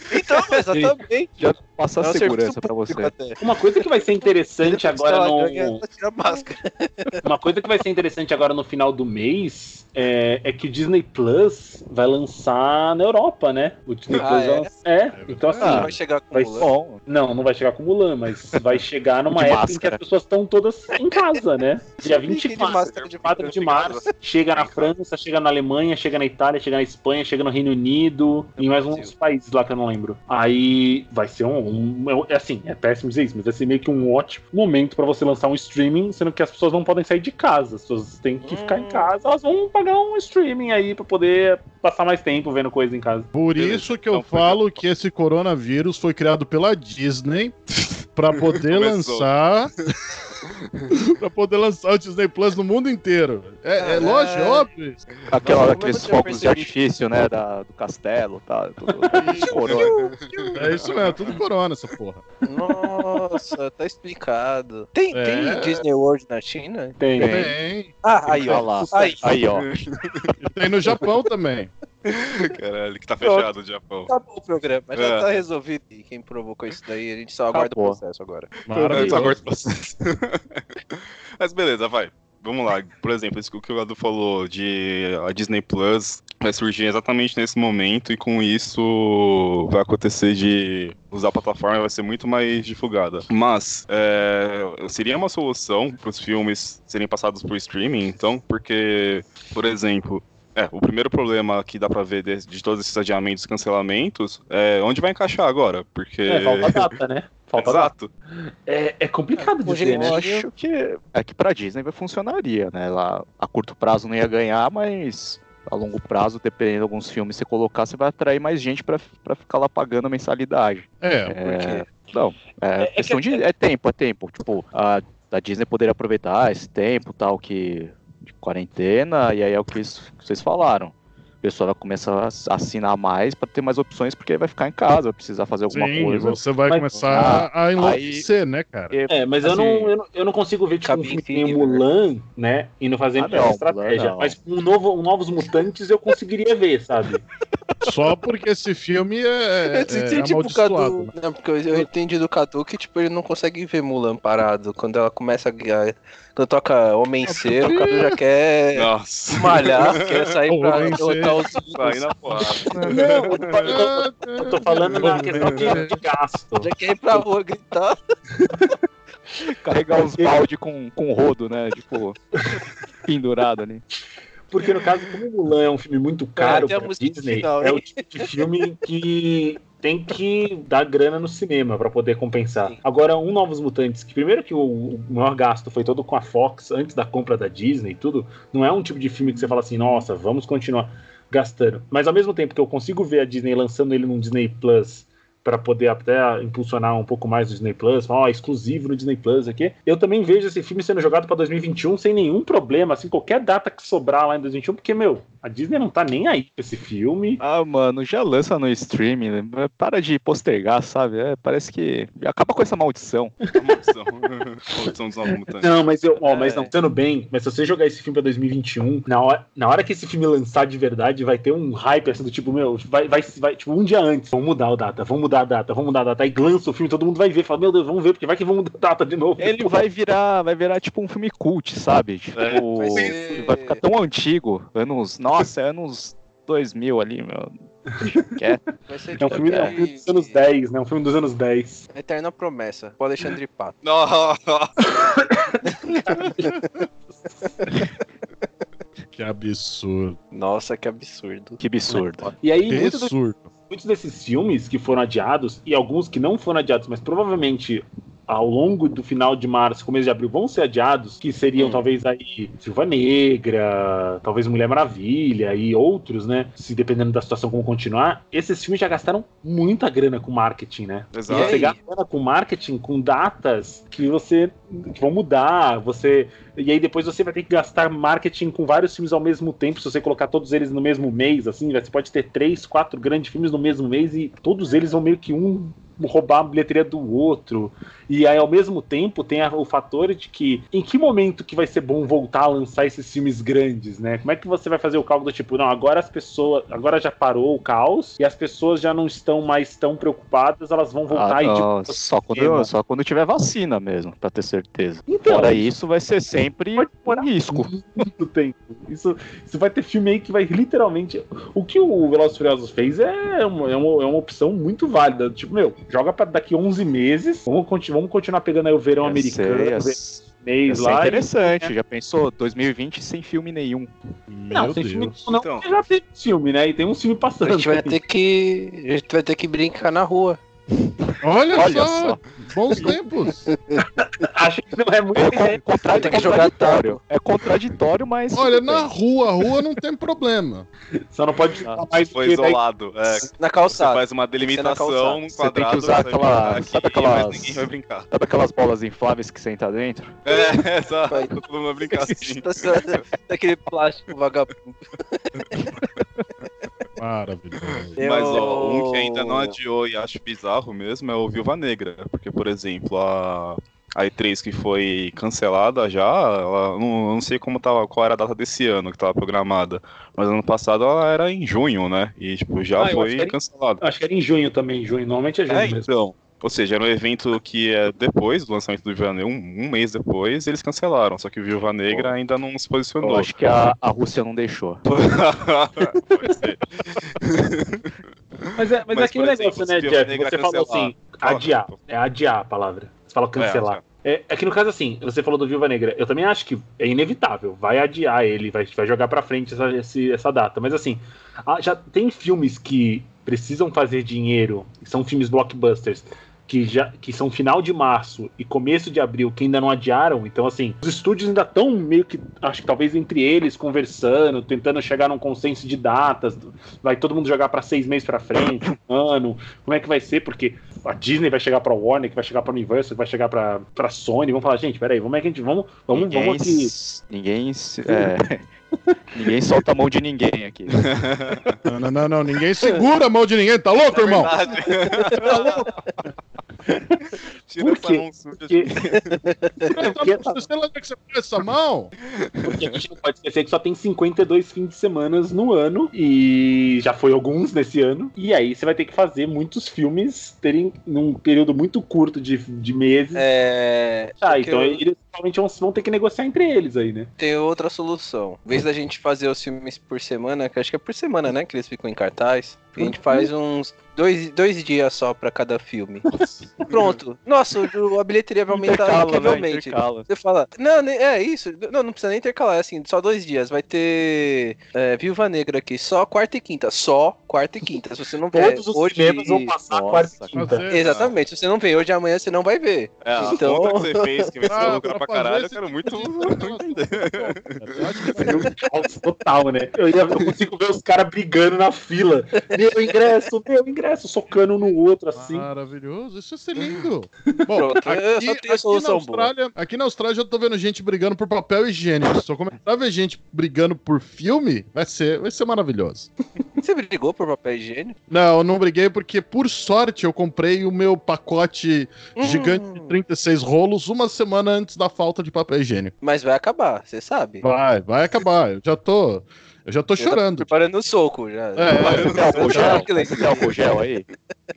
Então, exatamente. Já passar É serviço segurança pra público você. até. Uma coisa que vai ser interessante agora no. a máscara. Uma coisa que vai ser interessante agora no final do mês é, é que o Disney Plus vai lançar na Europa, né? O Disney Ah, Plus é? vai lançar- é? então assim. Ah, vai chegar com vai Mulan. Bom, Não, não vai chegar com Mulan, mas vai chegar numa De época em que máscara. as pessoas estão todas em casa, né? Dia Fique de 24, máscara de 24 de março, chega na França, chega na Alemanha, chega na Itália, chega na Espanha, chega no Reino Unido, e mais uns países lá que eu não lembro. Aí vai ser um, um- é assim, é péssimo dizer isso, mas vai ser meio que um ótimo momento pra você lançar um streaming, sendo que as pessoas não podem sair de casa, as pessoas têm que ficar em Hum. casa, elas vão pagar um streaming aí pra poder passar mais tempo vendo coisa em casa. Por isso que eu então foi falo que esse coronavírus foi criado pela Disney pra poder lançar. pra poder lançar o Disney Plus no mundo inteiro. É, é Caralho. lógico, é óbvio. aquela, aqueles fogos de artifício, né? Da, do castelo, tá? Tudo, corona. É isso mesmo, tudo corona essa porra. Nossa, tá explicado. Tem, É. tem Disney World na China? Tem. Tem. Tem. Ah, aí, ó. lá. Aí, Aí, ó. E tem no Japão também. Caralho, que tá fechado o Japão. acabou o programa. Já É. tá resolvido. E quem provocou isso daí, a gente só aguarda Acabou. o processo agora. Eu só Maravilhoso. aguardo o processo. Mas beleza, vai. Vamos lá. Por exemplo, isso que o Gado falou de a Disney Plus vai surgir exatamente nesse momento e com isso vai acontecer de usar a plataforma vai ser muito mais divulgada. Mas é, seria uma solução para os filmes serem passados por streaming, então, porque, por exemplo, é, o primeiro problema que dá pra ver de, de todos esses adiamentos e cancelamentos é onde vai encaixar agora, porque É, falta data, né? Falta data. Exato. É, é complicado dizer, né? Eu acho que é que pra Disney vai funcionaria, né? Lá, a curto prazo não ia ganhar, mas a longo prazo, dependendo de alguns filmes que você colocar, você vai atrair mais gente pra, pra ficar lá pagando a mensalidade. É, É, não, é, É que- questão de. É tempo, é tempo. Tipo, a, a Disney poderia aproveitar esse tempo tal que. De quarentena, e aí é o que vocês falaram. Pessoa vai começar a assinar mais pra ter mais opções, porque vai ficar em casa, vai precisar fazer alguma Sim, coisa. você vai Mas- começar a enlouquecer, né, cara? É, mas eu, Assim, não, eu, não, eu não consigo ver, tipo, um né? Mulan, né? Indo fazendo Ah, não, estratégia. não. Mas com um novo, um Novos Mutantes eu conseguiria ver, sabe? Só porque esse filme é, é, Eu é entendi, tipo. Cadu. né? Não, porque eu, eu entendi do Cadu que, tipo, ele não consegue ver Mulan parado. Quando ela começa a. Quando toca Homem Ser, o Cadu já quer Nossa. malhar, quer sair pra Os na porrada. Não, eu tô, eu tô- falando na questão de, de gasto. Já quer ir pra rua gritar. Carregar os balde com, com rodo, né? Tipo, pendurado ali. Porque no caso, como Mulan é um filme muito caro pra Disney, final, é o tipo de filme que tem que dar grana no cinema pra poder compensar. Sim. Agora, um Novos Mutantes, que primeiro que o, o maior gasto foi todo com a Fox antes da compra da Disney e tudo, não é um tipo de filme que você fala assim, nossa, vamos continuar gastando. Mas ao mesmo tempo que eu consigo ver a Disney lançando ele num Disney Plus para poder até impulsionar um pouco mais o Disney Plus, falar, ó, exclusivo no Disney Plus aqui. Eu também vejo esse filme sendo jogado para 2021 sem nenhum problema, assim, qualquer data que sobrar lá em 2021, porque, meu, a Disney não tá nem aí pra esse filme. Ah, mano, já lança no streaming, né? Para de postergar, sabe? É, parece que acaba com essa maldição. Maldição. Maldição dos novos mutantes. Não, mas eu, ó, É. mas não, sendo bem, mas se você jogar esse filme pra 2021, na hora, na hora que esse filme lançar de verdade, vai ter um hype assim do tipo, meu, vai, vai, vai tipo, um dia antes, vamos mudar a data, vamos mudar a data, vamos mudar a data. Aí lança o filme, todo mundo vai ver, fala, meu Deus, vamos ver, porque vai que vão mudar a data de novo. Ele vai virar, vai virar tipo um filme cult, sabe? Tipo, É, vai ser- vai ficar tão antigo, anos, nossa, é anos 2000 ali, meu. Ser É um tipo filme, é um filme dos anos 10, né? Um filme dos anos 10. Eterna Promessa, com Alexandre Pato. Nossa. Que absurdo. Nossa, que absurdo. Que absurdo. E aí, Absurdo. muitos desses filmes que foram adiados, e alguns que não foram adiados, mas provavelmente ao longo do final de março, começo de abril, vão ser adiados, que seriam Hum. talvez aí Silva Negra, talvez Mulher Maravilha e outros, né? Se dependendo da situação como continuar, esses filmes já gastaram muita grana com marketing, né? E Exato. você aí? gasta grana com marketing com datas que você que vão mudar, você e aí depois você vai ter que gastar marketing com vários filmes ao mesmo tempo, se você colocar todos eles no mesmo mês, assim, você pode ter três, quatro grandes filmes no mesmo mês e todos eles vão meio que um roubar a bilheteria do outro. E aí, ao mesmo tempo, tem o fator de que em que momento que vai ser bom voltar a lançar esses filmes grandes, né? Como é que você vai fazer o cálculo do tipo, não, agora as pessoas, agora já parou o caos e as pessoas já não estão mais tão preocupadas, elas vão voltar Ah, e tipo, só, quando, só quando tiver vacina mesmo, pra ter certeza. Então, Fora isso, vai ser sempre um risco. muito tempo. Isso, isso vai ter filme aí que vai literalmente. O que o Velozes e Furiosos fez é uma, é, uma, é uma opção muito válida. Tipo, meu, joga pra daqui 11 meses. Vamos, conti- vamos continuar pegando aí o verão Ia americano, ser- o ia verão ser- ia chinês ser lá. e- interessante. Já pensou? 2020 sem filme nenhum. Não, Meu tem filme Deus. não, Então. já teve filme, né? E tem um filme A passando. gente vai ter que. A gente vai ter que brincar na rua. Olha, Olha só, só. bons tempos. Acho que não é muito. É, con- contra- Tem que jogar contraditório. É contraditório, mas. Olha, na rua, a rua não tem problema. Só não pode Ah, mais Foi isolado. É, Na você calçada. faz uma delimitação calçada. num Você tem que quadrado. usar você aquela- aqui, sabe aquelas- Mas ninguém vai brincar. Sabe aquelas bolas infláveis que senta dentro? É, exato. Vai. Todo mundo vai brincar assim. Daquele plástico vagabundo. Maravilhoso. Mas ó, um que ainda não adiou e acho bizarro mesmo é o Viúva Negra. Porque, por exemplo, a, a E3 que foi cancelada já, ela, não, eu não sei como tava, qual era a data desse ano que tava programada. Mas ano passado ela era em junho, né? E tipo, já Ah, acho foi em- cancelada. Acho que era em junho também. Junho, normalmente é junho É, mesmo. então. Ou seja, era um evento que é depois do lançamento do Viúva Negra, um, um mês depois, eles cancelaram. Só que o Viúva Negra ainda não se Eu posicionou. acho que a, a Rússia não deixou. Pode ser. Mas é, mas é Mas, aquele por exemplo, negócio, né, Jeff? Negra Você falou cancelar. assim, Fala. adiar. É adiar a palavra. Você fala cancelar. É, é que no caso, assim, você falou do Viúva Negra. Eu também acho que é inevitável. Vai adiar ele, vai, vai jogar pra frente essa, esse- essa data. Mas, assim, ah, já tem filmes que precisam fazer dinheiro, são filmes blockbusters, que, já, que são final de março e começo de abril, que ainda não adiaram. Então, assim, os estúdios ainda estão meio que, acho que talvez entre eles, conversando, tentando chegar num consenso de datas. Vai todo mundo jogar pra seis meses pra frente, um ano. Como é que vai ser? Porque a Disney vai chegar pra Warner, que vai chegar pra Universal, que vai chegar pra, pra Sony. Vamos falar, gente, peraí, como é que a gente. Vamos, vamos, ninguém vamos aqui. ninguém é, Ninguém solta a mão de ninguém aqui. Não, não, não, não, ninguém segura a mão de ninguém, tá louco, irmão? Tá louco? Tira Por essa quê? mão suja Porque, porque, Você lembra que você põe essa mão? porque a gente não pode esquecer que só tem 52 fins de semana no ano, e já foi alguns nesse ano. E aí você vai ter que fazer muitos filmes terem num período muito curto de, de meses. É. Ah, então eu- eles provavelmente vão, vão ter que negociar entre eles aí, né? Tem outra solução. Em vez da gente fazer os filmes por semana, que acho que é por semana, né? Que eles ficam em cartaz. A gente faz uns dois, dois dias só pra cada filme. Pronto. Nossa, a bilheteria vai aumentar Intercala, né? incrivelmente. Intercala. Você fala, não, é isso. Não, não precisa nem intercalar, é assim, só dois dias. Vai ter é, Viúva Negra aqui, só quarta e quinta. Só quarta e quinta. Se você não vê Todos os hoje. cinemas vão passar Nossa, quarta e quinta. Exatamente, se você não vê hoje amanhã, você não vai ver. É, a Então- conta que você fez, que vai Ah, lucrar pra caralho, eu quero muito de entender. Eu acho que Seria um caos total, né? Eu, ia- eu consigo ver os caras brigando na fila. Meu ingresso, meu ingresso, socando um no outro assim. Maravilhoso, isso ia ser lindo. Bom, Pronto, eu só tenho a solução na boa. Austrália, aqui na Austrália eu tô vendo gente brigando por papel higiênico. Se eu começar a ver gente brigando por filme, vai ser, vai ser maravilhoso. Você brigou por papel higiênico? Não, eu não briguei porque, por sorte, eu comprei o meu pacote Hum. gigante de 36 rolos uma semana antes da falta de papel higiênico. Mas vai acabar, você sabe. Vai, vai acabar. Eu já tô. Eu já tô Eu tô chorando. Preparando o soco já. É, tem álcool Já, gel? Você tem álcool gel aí?